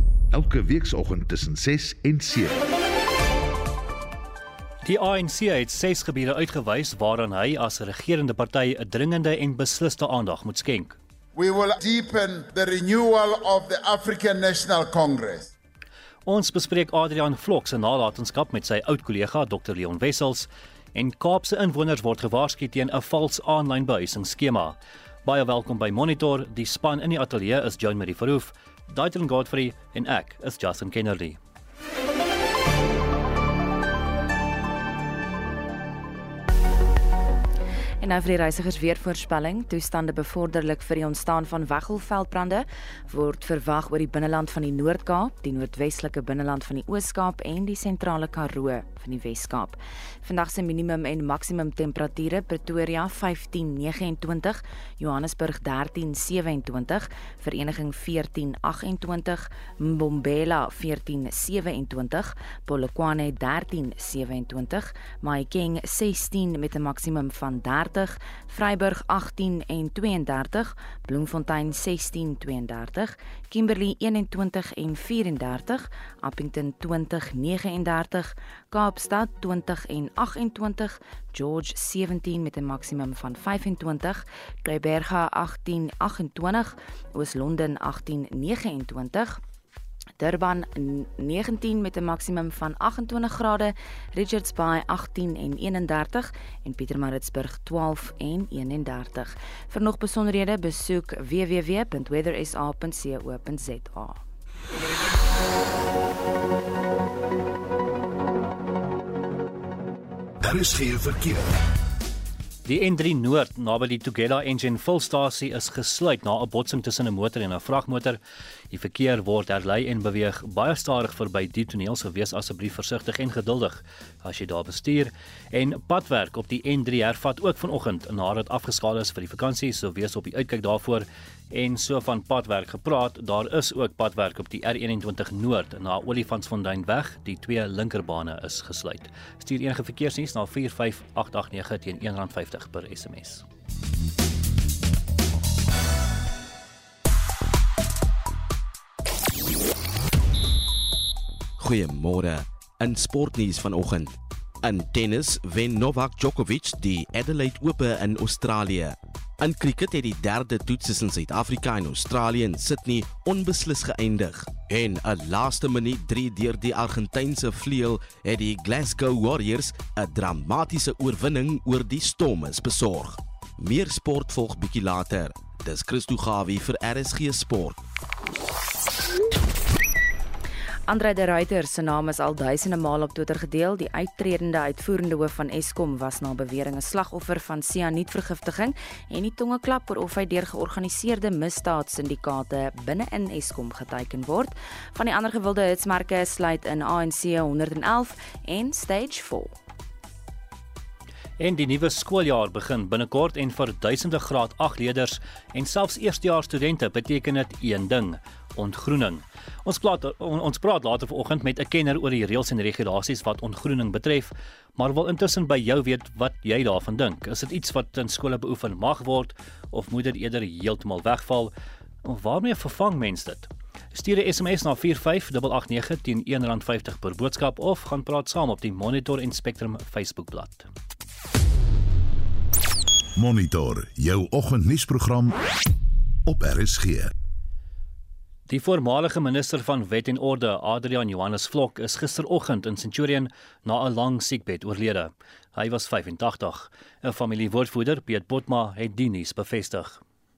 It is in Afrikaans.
Elke weekoggend tussen 6 en 7. Die ANC het ses gebiede uitgewys waaraan hy as regerende party 'n dringende en beslisste aandag moet skenk. We will deepen the renewal of the African National Congress. Ons bespreek Adrian Vlok se nalatenskap met sy oud kollega Dr Leon Wessels en Kaapse inwoners word gewaarsku teen 'n vals aanlyn behuisingsskema. Baie welkom by Monitor. Die span in die ateljee is Joan Marie Verhoef, Daitrin Godfrey en ek is Justin Kennedy. En nou vir die reisigers weer voorspelling. Toestande bevorderlik vir die ontstaan van weggolfveldbrande word verwag oor die binneland van die Noord-Kaap, die noordwestelike binneland van die Oos-Kaap en die sentrale Karoo van die Wes-Kaap. Vandag se minimum en maksimum temperature: Pretoria 15:29, Johannesburg 13:27, Vereniging 14:28, Mbombela 14:27, Polokwane 13:27, Mahikeng 16 met 'n maksimum van 30, Vryburg 18 en 32, Bloemfontein 16 32, Kimberley 21 en 34, Appington 20 39, Kaapstad 20 en 28, George 17 met 'n maksimum van 25, Kleiberga 18 28, Oos-London 18 29. Durban 19 met 'n maksimum van 28 grade, Richards Bay 18 en 31 en Pietermaritzburg 12 en 31. Vir nog besonderhede besoek www.weathersa.co.za. Daar is geen verkeer. Die N3 Noord naby die Tugela Engine Fulstasie is gesluit na 'n botsing tussen 'n motor en 'n vragmotor. Die verkeer word herlei en beweeg baie stadig verby die toneel, so wees asseblief versigtig en geduldig as jy daar bestuur. En padwerk op die N3 hervat ook vanoggend nadat afgeskaal is vir die vakansie, so wees op die uitkyk daarvoor. En so van padwerk gepraat, daar is ook padwerk op die R21 Noord na Olifantsfontein weg. Die twee linkerbane is gesluit. Stuur enige verkeersnuus na 45889 teen R1.50 per SMS. Goeiemôre. In sportnuus vanoggend. In tennis wen Novak Djokovic die Adelaide Ope in Australië. In cricket het die derde toets tussen Suid-Afrika en Australië in Sydney onbeslis geëindig. En 'n laaste minuut 3 deur die Argentynse vleuel het die Glasgow Warriors 'n dramatiese oorwinning oor die Stormers besorg. Meer sport volg bietjie later. Dis Christo Gawie vir RSG Sport. Andre de Ruyter se naam is al duisende male op Twitter gedeel. Die uittredende uitvoerende hoof van Eskom was na bewering 'n slagoffer van sianietvergiftiging en die tonge klap oor of hy deur georganiseerde misdaadsyndikaate binne in Eskom geteken word. Van die ander gewilde hitsmerke sluit in ANC 111 en Stage 4. En die nuwe skooljaar begin binnekort en vir duisende graad 8 leerders en selfs eerstejaars studente beteken dit een ding: ontgroening. Ons praat on, ons praat later vanoggend met 'n kenner oor die reëls en regulasies wat ontgroening betref, maar wil intussen by jou weet wat jy daarvan dink. Is dit iets wat in skole beoefen mag word of moet dit eerder heeltemal wegval? Of waarmee vervang mens dit? Stuur 'n SMS na 45889 teen R1.50 per boodskap of gaan praat saam op die Monitor en Spectrum Facebookblad. Monitor jou oggendnuusprogram op RSG. Die voormalige minister van Wet en Orde, Adrian Johannes Vlok, is gisteroggend in Centurion na 'n lang siekbed oorlede. Hy was 85. 'n Familiewoordvoerder, Piet Botma, het die nuus bevestig.